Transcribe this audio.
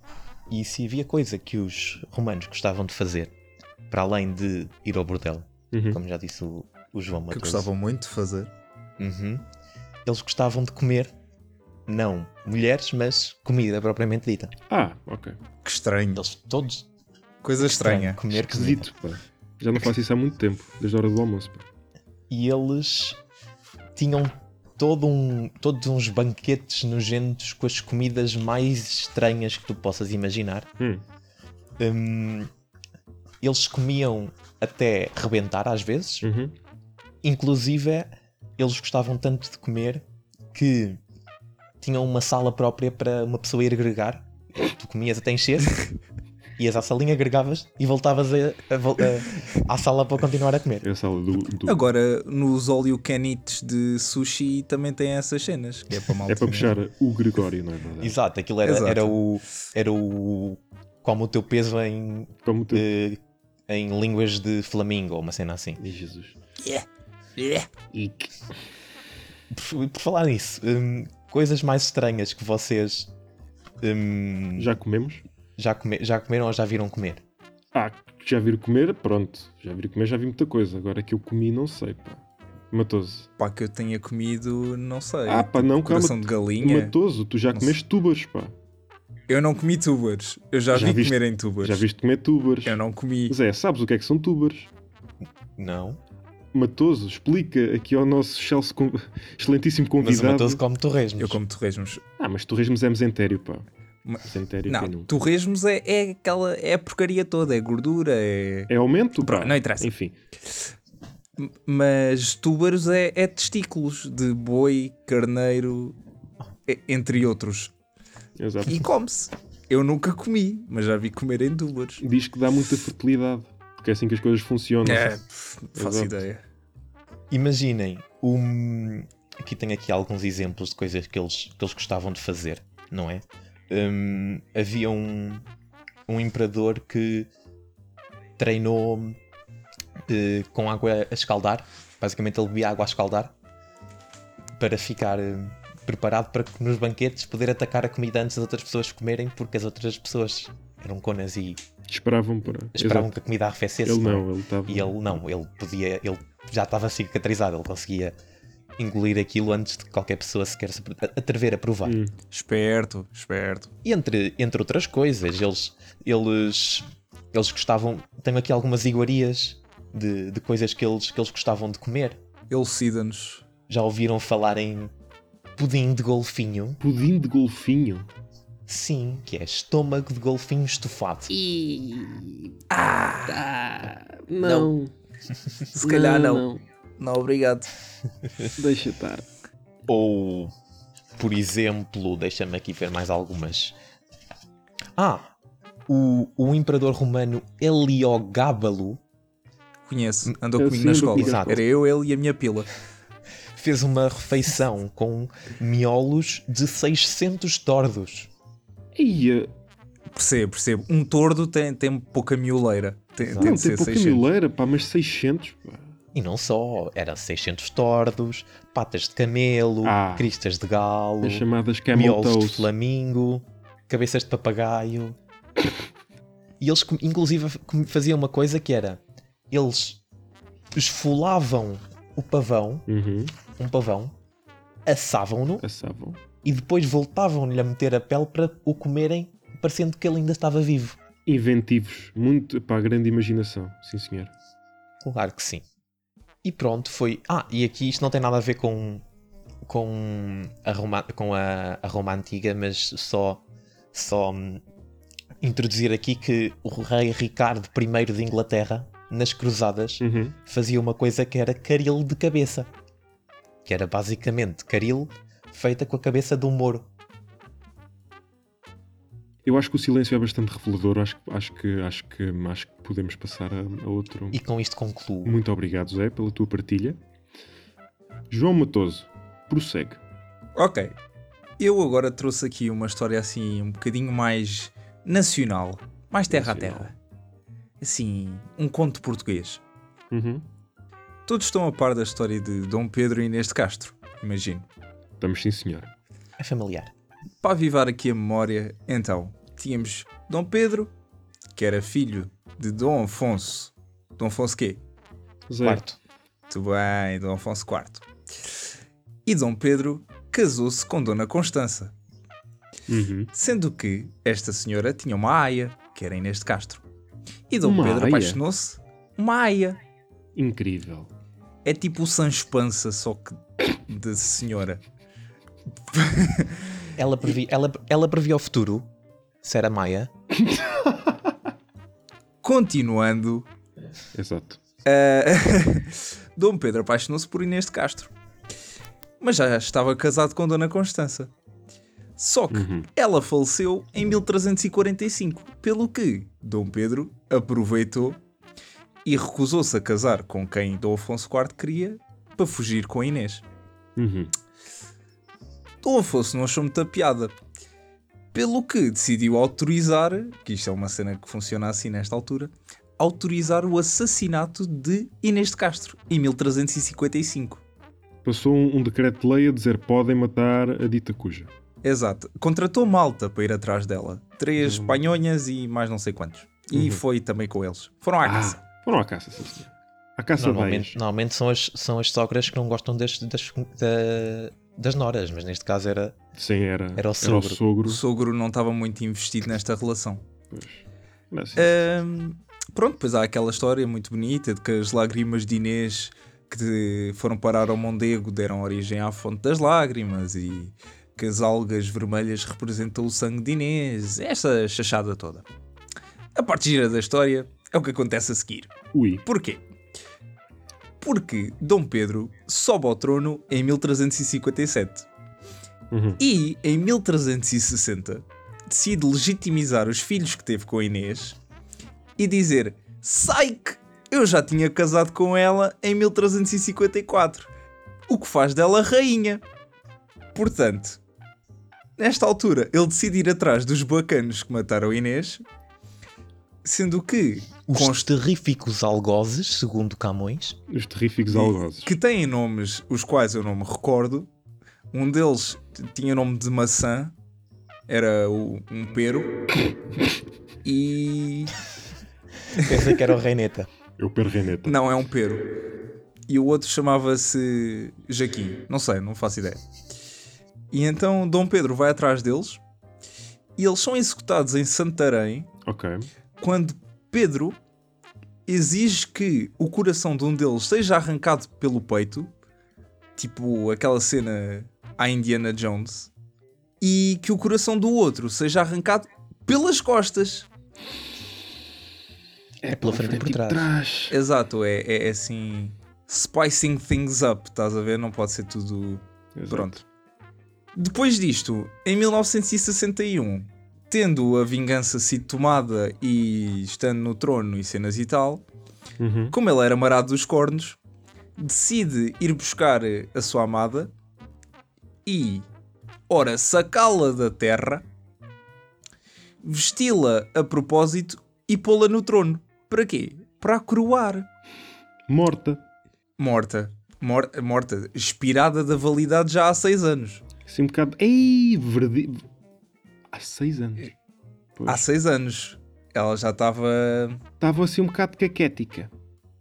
e se havia coisa que os romanos gostavam de fazer, para além de ir ao bordel, Uhum. como já disse o, o João Que Matoso, gostavam muito de fazer. Uhum. eles gostavam de comer, não mulheres, mas comida propriamente dita. Ah, ok. Que estranho. Eles todos Coisa gostavam de estranha. comer comida. Esquisito, pá. Já não faço isso há muito tempo, desde a hora do almoço. Pá. e eles tinham todo um, todos uns banquetes nojentos com as comidas mais estranhas que tu possas imaginar. Hum. Hum, eles comiam até rebentar às vezes. Uhum. Inclusive, eles gostavam tanto de comer que tinham uma sala própria para uma pessoa ir agregar. Tu comias até encher, ias à salinha, agregavas e voltavas a- a vol- a- à sala para continuar a comer. É a sala do. do- Agora, nos óleo canites de sushi também tem essas cenas. Que é para malta. É para puxar o Gregório, não é verdade? Exato, aquilo era, Exato. era o. Era o. Como o teu peso em. Como tu. eh, em línguas de flamingo, ou uma cena assim. Ai, Jesus. Yeah. E que- Por, por falar nisso, hum, coisas mais estranhas que vocês. hum, Já comemos? já, come- já comeram ou já viram comer? Ah, já vir comer? Pronto. Já vir comer, já vi muita coisa. Agora que eu comi, não sei, pá. Matoso. Pá, que eu tenha comido, não sei. Ah, pá, não, calma. coração de galinha. Matoso, tu já Não comeste tubas, pá. Eu não comi tubers. Eu já, Já vi viste- comer em tubers. Já viste comer tubas. Eu não comi. Zé, sabes o que é que são tubas? Não. Matoso, explica aqui ao nosso Chelsea con- excelentíssimo Mas o convidado. Matoso come torresmos. Eu como torresmos. Ah, mas torresmos é mesentério, pá. Ma- Mesentério quem Não, nunca? torresmos é, é aquela. É a porcaria toda. É gordura, é. É aumento? pá. Pronto, não interessa. Enfim. M- Mas túbaros é, é testículos de boi, carneiro, e- entre outros. Exato. E come-se. Eu nunca comi, mas já vi comerem túbaros. Diz que dá muita fertilidade, porque é assim que as coisas funcionam. É, pff, não faço Exato. ideia. Imaginem, um... aqui tenho aqui alguns exemplos de coisas que eles, que eles gostavam de fazer, não é? Hum, havia um, um imperador que treinou eh, com água a escaldar, basicamente ele bebia água a escaldar para ficar eh, preparado para que nos banquetes poder atacar a comida antes das outras pessoas comerem, porque as outras pessoas eram conas e Esperavam para. esperavam Exato. que a comida arrefecesse. Ele é? não, ele estava. E ele não, ele podia, ele já estava cicatrizado, ele conseguia engolir aquilo antes de qualquer pessoa sequer se atrever a provar. Hum. Esperto, esperto. E entre, entre outras coisas, eles, eles, eles gostavam. Tenho aqui algumas iguarias de, de coisas que eles, que eles gostavam de comer. Elucida-nos. Já ouviram falar em pudim de golfinho? Pudim de golfinho. Sim, que é estômago de golfinho estufado. E. Ah! Não, Se calhar não. Não, obrigado. Deixa estar. Ou, por exemplo, deixa-me aqui ver mais algumas. Ah, o, o imperador romano Heliogábalo Conheço, andou Eu comigo sim, na andou escola. comigo na escola. Era eu, ele e a minha pila. fez uma refeição com miolos de 600 tordos. Ia, Percebo, percebo. Um tordo tem, tem pouca mioleira. Tem, tem não de tem ser pouca 600. mileira, pá, mas 600. Pá. E não só, eram 600 tordos, patas de camelo, Ah. cristas de galo, As chamadas camel miolos de toast. flamingo, cabeças de papagaio. E eles, com- inclusive, com- faziam uma coisa que era: eles esfolavam o pavão, Uhum, um pavão, assavam-no assavam. e depois voltavam-lhe a meter a pele para o comerem, parecendo que ele ainda estava vivo. Inventivos. Muito, pá, grande imaginação. Sim, senhor. Claro que sim. E pronto, foi. Ah, e aqui isto não tem nada a ver com com a Roma, com a, a Roma antiga, mas só só hum, introduzir aqui que o rei Ricardo I de Inglaterra nas cruzadas Uhum. fazia uma coisa que era caril de cabeça, que era basicamente caril feita com a cabeça de um moro. Eu acho que o silêncio é bastante revelador. Acho, que- acho, que, acho, que, acho que podemos passar a, a outro. E com isto concluo. Muito obrigado, Zé, pela tua partilha. João Matoso, prossegue. Ok. Eu agora trouxe aqui uma história assim um bocadinho mais nacional, mais terra a terra. Assim, um conto português. Uhum. Todos estão a par da história de Dom Pedro e Inês de Castro, imagino. Estamos sim, senhor. É familiar. Para avivar aqui a memória, então, tínhamos Dom Pedro, que era filho de Dom Afonso. Dom Afonso quê? Zé, Quarto. Muito bem, Dom Afonso IV. E Dom Pedro casou-se com Dona Constança, uhum. sendo que esta senhora tinha uma aia, que era Inês de Castro. E Dom Uma Pedro aia? apaixonou-se uma aia. incrível. É tipo o Sancho Pança, só que da senhora. Ela previa, ela, ela previa o futuro, Sera Maia. Continuando, Exato. Dom Pedro apaixonou-se por Inês de Castro, mas já estava casado com Dona Constança. Só que Uhum. ela faleceu em 1345, pelo que Dom Pedro aproveitou e recusou-se a casar com quem Dom Afonso IV queria para fugir com a Inês. Uhum. Dom Afonso não achou muita piada, pelo que decidiu autorizar, que isto é uma cena que funciona assim nesta altura, autorizar o assassinato de Inês de Castro em 1355. Passou um, um decreto-lei a dizer podem matar a dita cuja. Exato. Contratou malta para ir atrás dela. Três panhonhas e mais não sei quantos. E foi também com eles. Foram à caça. Foram à caça, sim, senhor. À caça de Normalmente, aias. normalmente são, as, são as sogras que não gostam das, das, da- das noras, mas neste caso era. Sim, era, Era o Era o sogro. O sogro. sogro não estava muito investido nesta relação. Pois. Mas, sim, Ahm, pronto, depois há aquela história muito bonita de que as lágrimas de Inês que de- foram parar ao Mondego deram origem à fonte das lágrimas e que as algas vermelhas representam o sangue de Inês. Essa chachada toda. A parte gira da história é o que acontece a seguir. Ui, Porquê? Porque Dom Pedro sobe ao trono em 1357 Eh, Uhum. e, em 1360, decide legitimizar os filhos que teve com a Inês e dizer: Psyche, eu já tinha casado com ela em 1354, o que faz dela rainha. Portanto, nesta altura, ele decide ir atrás dos bacanos que mataram a Inês, sendo que Os consta- terríficos algozes, segundo Camões. Os terríficos algozes. que têm nomes os quais eu não me recordo. Um deles t- tinha nome de maçã, era o- um pero. E. Pensei que era o Reineta. Eu perro Reneta. Não, é um pero. E o outro chamava-se Jaquim. Não sei, não faço ideia. E então Dom Pedro vai atrás deles e eles são executados em Santarém Ok. quando Pedro exige que o coração de um deles seja arrancado pelo peito, tipo aquela cena à Indiana Jones, e que o coração do outro seja arrancado pelas costas. É pela frente e por trás. Exato, é, é- é assim. Spicing things up, estás a ver? Não pode ser tudo. Exato. Pronto. Depois disto, em 1961, tendo a vingança sido tomada e estando no trono e cenas e tal, Uhum. Como ele era marado dos cornos, decide ir buscar eh, a sua amada e, ora, sacá-la da terra, vesti-la a propósito e pô-la no trono. Para quê? Para a coroar. Morta. Morta. Mor- morta. Expirada da validade já há seis anos. Assim um bocado. Ei, verde. Há seis anos. É. Pois. Há seis anos. Ela já estava. Estava assim um bocado caquética.